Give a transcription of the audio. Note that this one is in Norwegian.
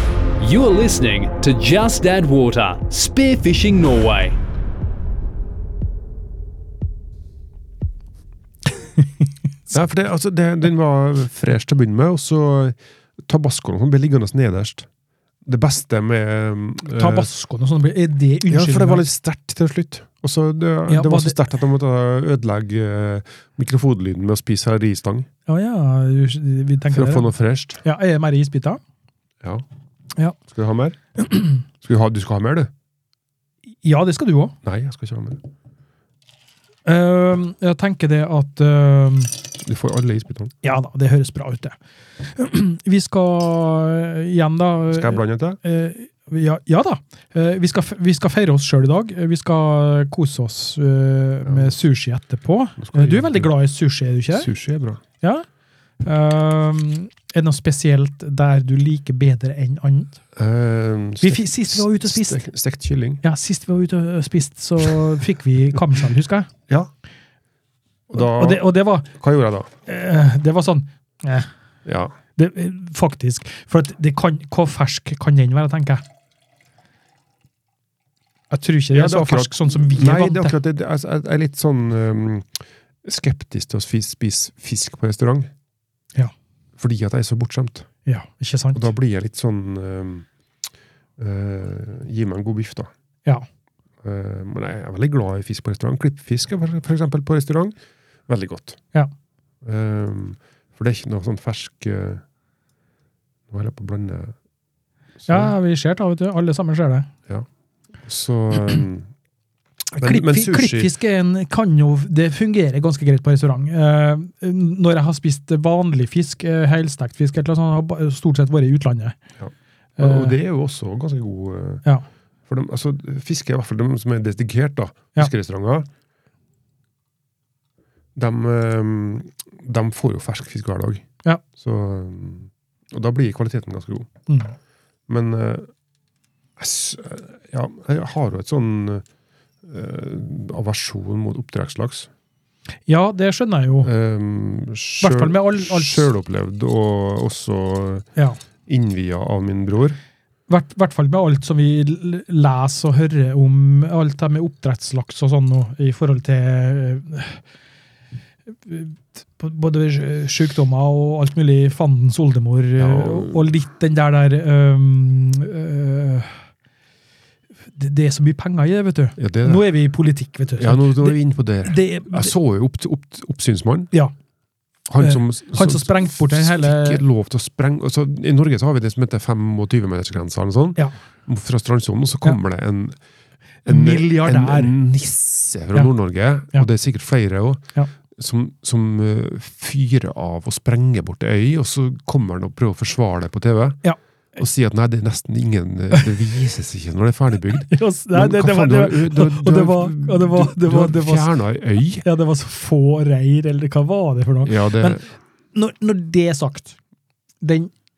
You are listening to Just Add Water, Spearfishing Norway. Nei, for det, altså, det, den var fresh til å begynne med, og så tabascoen som ble liggende nederst. Det beste med eh, Tabascoen og sånn. blir- Er det Ja, for det unnskyldninga? var litt sterkt til slutt. Og så det, Ja, det var var så det- sterkt at de måtte ødelegge eh, mikrofonlyden med å spise risstang Å ja, vi tenker for å få det. noe fresht. Ja, er det mer isbiter? Ja. Ja. Skal du ha mer? Skal du, ha, du skal ha mer, du? Ja, det skal du òg. Nei, jeg skal ikke ha mer. Ehm, jeg tenker det at eh, Du får alle isbitene. Ja da, det høres bra ut, det. Vi skal eh, igjen, da eh, Skal jeg blande dette? Eh, ja, ja da. Eh, vi, skal, fe- vi skal feire oss sjøl i dag. Eh, Vi skal kose oss eh, med sushi etterpå. Nå skal Eh, vi- du er veldig glad i sushi, er du ikke det? Sushi er bra. Ja. Ehm, er det noe spesielt der du liker bedre enn annet? Eh, Vi, stek- fi- sist vi var ute og spiste stek- Stekt kylling. ja, sist vi var ute og spist, så fikk vi kamskjell, husker jeg. Ja. Og da, Og det, og det var hva gjorde jeg da? eh, Det var sånn eh, Ja. det, eh, Faktisk. For at det kan, hvor fersk kan den være, tenker jeg. Jeg tror ikke den Ja, er det er så akkurat- fersk sånn som vi er Nei, vant til. det er akkurat det. det. er- Jeg er litt sånn ehm, skeptisk til å spise, spise fisk på restaurant. Ja. Fordi at jeg er så bortskjemt. Ja, ikke sant? Og da blir jeg litt sånn ehm, eh, Gi meg en god biff, da. Ja. Eh, men jeg er veldig glad i fisk på restaurant. Klippfisk er for for eksempel på restaurant veldig godt. Ja. Ehm, for det er ikke noe sånn fersk eh, Nå holder jeg på å blande. Så, ja, vi ser det, vet du. Alle sammen ser det. så ehm, Men- Klipp, men sushi- Klippfisk er en, kan jo, det fungerer ganske greit på restaurant. Eh, når jeg har spist vanlig fisk, eh, helstekt fisk, eller noe sånt, har ba- stort sett vært i utlandet. Ja. Eh, Og det er jo også ganske god eh, Ja. For de, altså, fiske er i hvert fall de som er dedikert, da. Ja. Fiskerestauranter. De, eh, de får jo fersk fisk hver dag. Ja. Så, eh, og da blir kvaliteten ganske god. mm. Men eh, jeg s- eh, ja, jeg har jo et sånn eh, aversjon mot oppdrettslaks. ja, det skjønner jeg jo. Um, hvert fall med all- all- Sjølopplevd og også Ja. innvia av min bror. I hvert, hvert fall med alt som vi l- leser og hører om alt det med oppdrettslaks og sånn nå, i forhold til eh, b- både sj- sykdommer og alt mulig fandens oldemor, eh, Ja, og- og, og litt den der der um, eh, det, det er så mye penger i det, vet du. Ja, det, Nå er vi i politikk, vet du. ja, nå, nå er vi inne på det. det, det, Jeg så jo opp, opp, oppsynsmannen. ja, Han som, Eh, han som sprengte bort den hele Fikk lov til å sprenge altså, I Norge så har vi det som heter 25-metersgrensa eller sånn. Ja. Fra strandsonen så kommer det en Milliardær. En, en nisse fra Ja. Nord-Norge, Ja. og det er sikkert flere òg, Ja. som, som eh, fyrer av og sprenger bort ei øy, og så kommer han og prøver å forsvare det på TV. Ja. Og sier at nei, det er nesten ingen eh, Det vises ikke når det er ferdigbygd. Yes, nei, det- det var- det var- og det var- og det var- det var- Du det har var- fjerna ei øy. Ja, det var så få reir, eller hva var det for noe? Ja, det, Men- når, når det er sagt, den